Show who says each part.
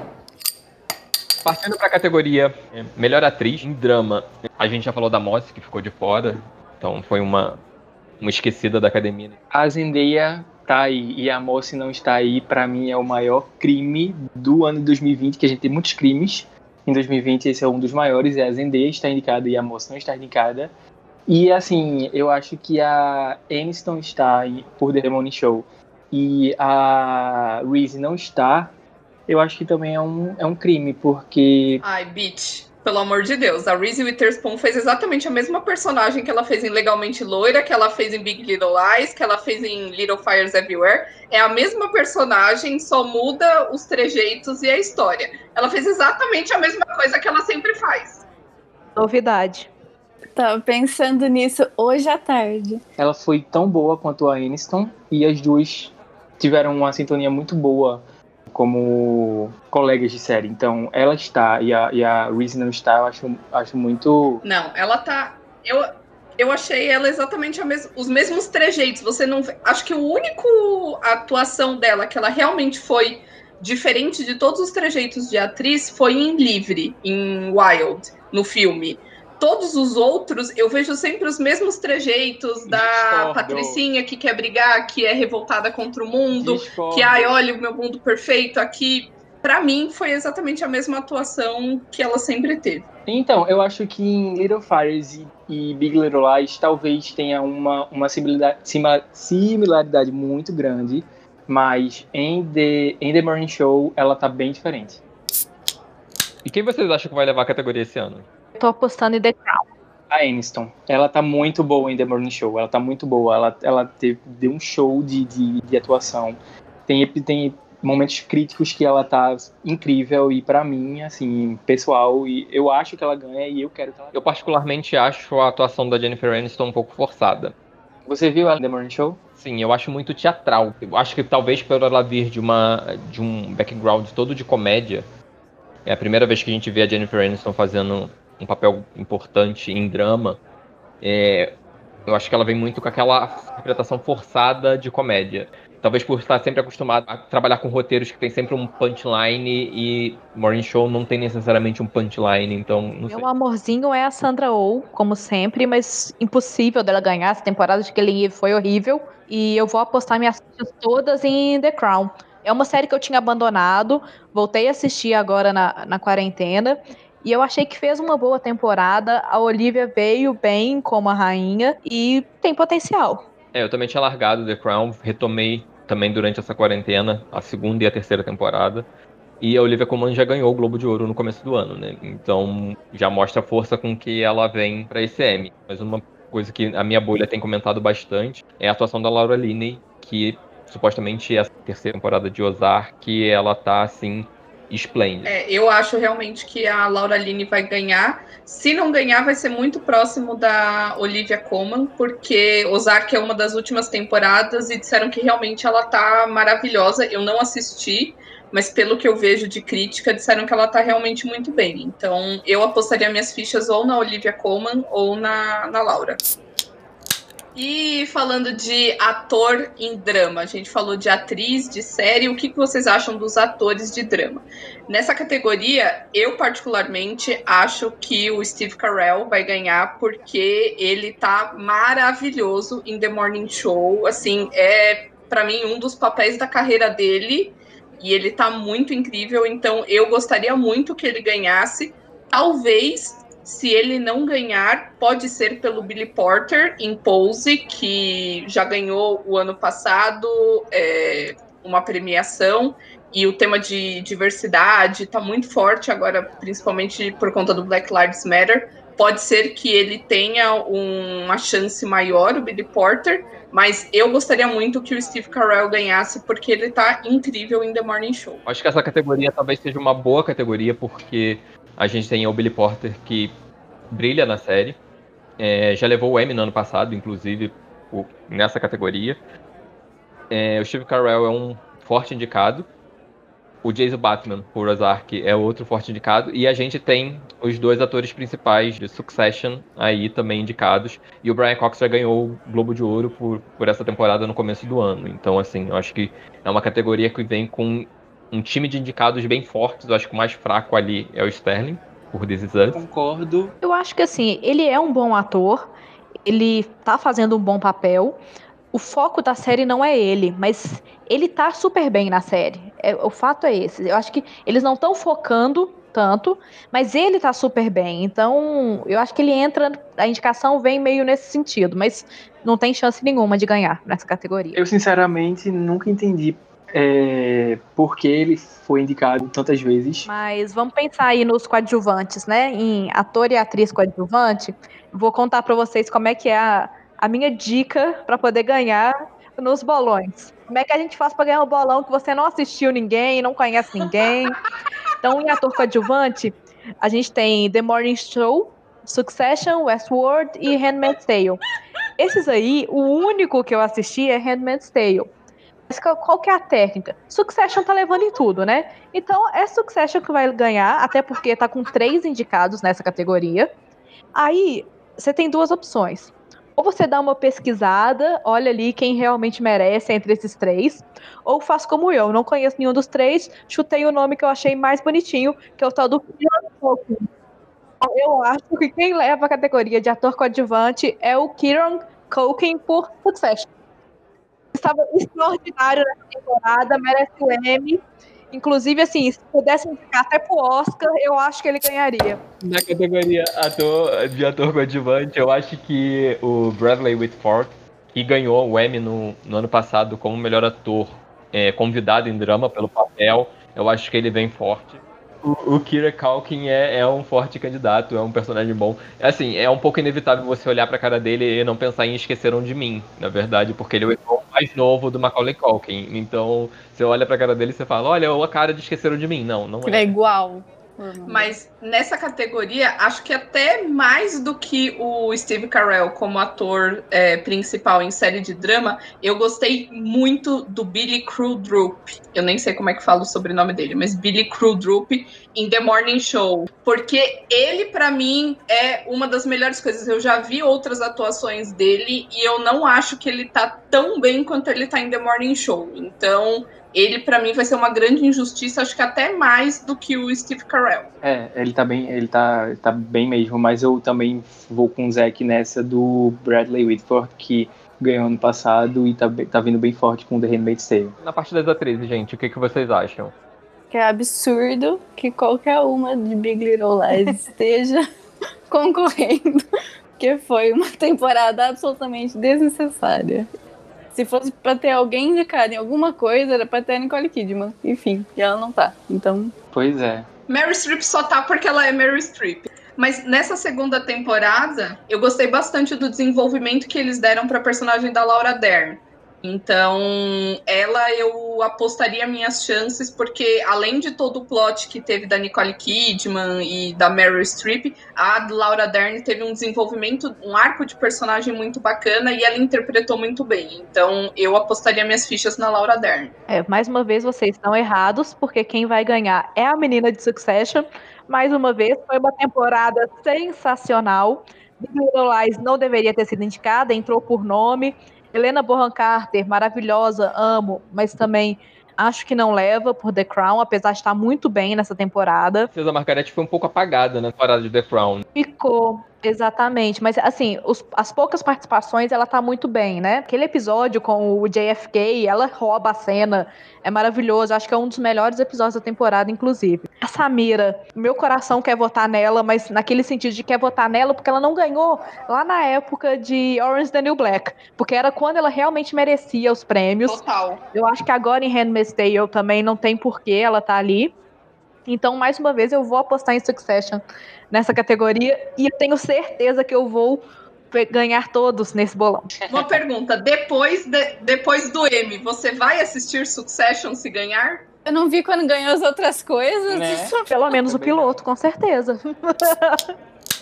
Speaker 1: Partindo pra categoria é, melhor atriz em drama, a gente já falou da Moss, que ficou de fora, então foi uma, uma esquecida da academia.
Speaker 2: A Zendaya tá aí e a Moça não está aí, pra mim é o maior crime do ano de 2020, que a gente tem muitos crimes. Em 2020 esse é um dos maiores, é a Zendaya está indicada e a Moça não está indicada. E assim, eu acho que a Aniston está por The Morning Show e a Reese não está, eu acho que também é um, é um crime, porque
Speaker 3: Ai, bitch. Pelo amor de Deus, a Reese Witherspoon fez exatamente a mesma personagem que ela fez em Legalmente Loira, que ela fez em Big Little Lies, que ela fez em Little Fires Everywhere. É a mesma personagem, só muda os trejeitos e a história. Ela fez exatamente a mesma coisa que ela sempre faz.
Speaker 4: Novidade.
Speaker 5: Tava pensando nisso hoje à tarde.
Speaker 2: ela foi tão boa quanto a Aniston e as duas tiveram uma sintonia muito boa como colegas de série. Então, ela está e a, e a Reese não está, eu acho, acho muito.
Speaker 3: Não, ela tá. Eu, eu achei ela exatamente mes- os mesmos trejeitos. Você não. Acho que o único atuação dela que ela realmente foi diferente de todos os trejeitos de atriz foi em Livre, em Wild, no filme. Todos os outros, eu vejo sempre os mesmos trejeitos da
Speaker 2: Discordo.
Speaker 3: Patricinha que quer brigar, que é revoltada contra o mundo,
Speaker 2: Discordo.
Speaker 3: que ai, olha o meu mundo perfeito aqui. Pra mim, foi exatamente a mesma atuação que ela sempre teve.
Speaker 2: Então, eu acho que em Little Fires e, e Big Little Lies talvez tenha uma, uma similaridade muito grande, mas em The, em The Morning Show ela tá bem diferente.
Speaker 1: E quem vocês acham que vai levar a categoria esse ano?
Speaker 4: Tô apostando em The Crown.
Speaker 2: A Aniston, ela tá muito boa em The Morning Show, ela tá muito boa, ela, ela teve, deu um show de, de, de atuação. Tem, tem momentos críticos que ela tá incrível e pra mim, assim, pessoal, e eu acho que ela ganha e eu quero que ela
Speaker 1: Eu particularmente acho a atuação da Jennifer Aniston um pouco forçada.
Speaker 2: Você viu ela em The Morning Show?
Speaker 1: Sim, eu acho muito teatral. Eu acho que talvez por ela vir de uma de um background todo de comédia, é a primeira vez que a gente vê a Jennifer Aniston fazendo um papel importante em drama. É, eu acho que ela vem muito com aquela interpretação forçada de comédia. Talvez por estar sempre acostumado a trabalhar com roteiros que tem sempre um punchline e Morning Show não tem necessariamente um punchline, então não sei.
Speaker 4: Meu amorzinho é a Sandra Oh, como sempre, mas impossível dela ganhar. Essa temporada de Killing Eve foi horrível. E eu vou apostar minhas fichas todas em The Crown. É uma série que eu tinha abandonado, voltei a assistir agora na, na quarentena. E eu achei que fez uma boa temporada. A Olivia veio bem como a rainha e tem potencial.
Speaker 1: É, eu também tinha largado The Crown, retomei também durante essa quarentena a segunda e a terceira temporada. E a Olivia Colman já ganhou o Globo de Ouro no começo do ano, né? Então já mostra a força com que ela vem pra esse M. Mas uma coisa que a minha bolha tem comentado bastante é a atuação da Laura Linney, que supostamente é a terceira temporada de Ozark, ela tá assim esplêndida.
Speaker 3: É, eu acho realmente que a Laura Linney vai ganhar. Se não ganhar, vai ser muito próximo da Olivia Colman, porque Ozark é uma das últimas temporadas e disseram que realmente ela tá maravilhosa. Eu não assisti, mas pelo que eu vejo de crítica, disseram que ela tá realmente muito bem. Então, eu apostaria minhas fichas ou na Olivia Colman ou na, na Laura. E falando de ator em drama, a gente falou de atriz, de série, o que vocês acham dos atores de drama? Nessa categoria, eu particularmente acho que o Steve Carell vai ganhar porque ele tá maravilhoso em The Morning Show. Assim, é para mim um dos papéis da carreira dele e ele tá muito incrível. Então, eu gostaria muito que ele ganhasse. Talvez, se ele não ganhar, pode ser pelo Billy Porter em Pose, que já ganhou o ano passado é, uma premiação e o tema de diversidade está muito forte agora, principalmente por conta do Black Lives Matter. pode ser que ele tenha uma chance maior, o Billy Porter, mas eu gostaria muito que o Steve Carell ganhasse, porque ele tá incrível em The Morning Show.
Speaker 1: Acho que essa categoria talvez seja uma boa categoria, porque a gente tem o Billy Porter que brilha na série. É, já levou o Emmy no ano passado, inclusive, nessa categoria. É, o Steve Carell é um forte indicado. O Jason Batman, por Ozark, é outro forte indicado. E a gente tem os dois atores principais de Succession aí também indicados. E o Brian Cox já ganhou o Globo de Ouro por, por essa temporada no começo do ano. Então, assim, eu acho que é uma categoria que vem com um time de indicados bem fortes. Eu acho que o mais fraco ali é o Sterling, por This Is Us.
Speaker 2: Concordo.
Speaker 4: Eu acho que, assim, ele é um bom ator. Ele tá fazendo um bom papel o foco da série não é ele, mas ele tá super bem na série. É, o fato é esse. Eu acho que eles não estão focando tanto, mas ele tá super bem. Então, eu acho que ele entra, a indicação vem meio nesse sentido, mas não tem chance nenhuma de ganhar nessa categoria.
Speaker 2: Eu, sinceramente, nunca entendi é, por que ele foi indicado tantas vezes.
Speaker 4: Mas vamos pensar aí nos coadjuvantes, né? Em ator e atriz coadjuvante. Vou contar para vocês como é que é a a minha dica para poder ganhar nos bolões. Como é que a gente faz para ganhar um bolão que você não assistiu ninguém, não conhece ninguém? Então, em ator coadjuvante, a gente tem The Morning Show, Succession, Westworld e Handmaid's Tale. Esses aí, o único que eu assisti é Handmaid's Tale. Mas qual que é a técnica? Succession tá levando em tudo, né? Então é Succession que vai ganhar, até porque tá com três indicados nessa categoria. Aí você tem duas opções ou você dá uma pesquisada, olha ali quem realmente merece entre esses três, ou faz como eu, não conheço nenhum dos três, chutei o nome que eu achei mais bonitinho, que é o tal do Eu acho que quem leva a categoria de ator coadjuvante é o Kieran Culkin por Succession. Estava extraordinário nessa temporada, merece o Emmy. Inclusive, assim, se pudesse indicar até pro Oscar, eu acho que ele ganharia.
Speaker 1: Na categoria ator, de ator coadjuvante, eu acho que o Bradley Whitford, que ganhou o Emmy no, no ano passado como melhor ator é, convidado em drama pelo papel, eu acho que ele vem forte. O, o Kira Culkin é, é, um forte candidato, é um personagem bom. Assim, é um pouco inevitável você olhar pra cara dele e não pensar em Esqueceram de Mim, na verdade, porque ele é o irmão mais novo do Macaulay Culkin. Então, você olha pra cara dele e você fala, olha, a cara de Esqueceram de Mim. Não, não é.
Speaker 5: Ele é igual.
Speaker 3: Uhum. Mas nessa categoria, acho que até mais do que o Steve Carell como ator é, principal em série de drama, eu gostei muito do Billy Crudup. Eu nem sei como é que falo o sobrenome dele, mas Billy Crudup em The Morning Show. Porque ele, para mim, é uma das melhores coisas. Eu já vi outras atuações dele e eu não acho que ele tá tão bem quanto ele tá em The Morning Show. Então, ele para mim vai ser uma grande injustiça, acho que até mais do que o Steve Carell.
Speaker 2: É, ele tá bem, ele tá, tá bem mesmo, mas eu também vou com o Zack nessa do Bradley Whitford, que ganhou ano passado e tá, tá vindo bem forte com The Handmaid's Tale.
Speaker 1: Na parte das atrizes, gente, o que, que vocês acham?
Speaker 5: Que é absurdo que qualquer uma de Big Little Lies esteja concorrendo, que foi uma temporada absolutamente desnecessária. Se fosse pra ter alguém indicado em alguma coisa, era pra ter a Nicole Kidman. Enfim, e ela não tá. Então.
Speaker 2: Pois é.
Speaker 3: Mary Streep só tá porque ela é Mary Streep. Mas nessa segunda temporada, eu gostei bastante do desenvolvimento que eles deram pra personagem da Laura Dern. Então, ela eu apostaria minhas chances, porque além de todo o plot que teve da Nicole Kidman e da Meryl Streep, a Laura Dern teve um desenvolvimento, um arco de personagem muito bacana e ela interpretou muito bem. Então, eu apostaria minhas fichas na Laura Dern.
Speaker 4: É, mais uma vez vocês estão errados, porque quem vai ganhar é a menina de Succession. Mais uma vez, foi uma temporada sensacional. Big Little Lies não deveria ter sido indicada, entrou por nome. Helena Bonham Carter, maravilhosa, amo, mas também acho que não leva por The Crown, apesar de estar muito bem nessa temporada.
Speaker 1: César Margarete foi um pouco apagada na temporada de The Crown.
Speaker 4: Ficou, Exatamente, mas assim, os, as poucas participações ela tá muito bem, né? Aquele episódio com o JFK, ela rouba a cena, é maravilhoso, acho que é um dos melhores episódios da temporada, inclusive. A Samira, meu coração quer votar nela, mas naquele sentido de quer votar nela porque ela não ganhou lá na época de Orange the New Black, porque era quando ela realmente merecia os prêmios.
Speaker 3: Total.
Speaker 4: Eu acho que agora em Handmaid's Tale também não tem porquê ela tá ali. Então, mais uma vez, eu vou apostar em Succession nessa categoria e eu tenho certeza que eu vou ganhar todos nesse bolão.
Speaker 3: Uma pergunta: depois, de, depois do M, você vai assistir Succession se ganhar?
Speaker 5: Eu não vi quando ganhou as outras coisas.
Speaker 2: Né?
Speaker 4: Pelo menos o piloto, com certeza.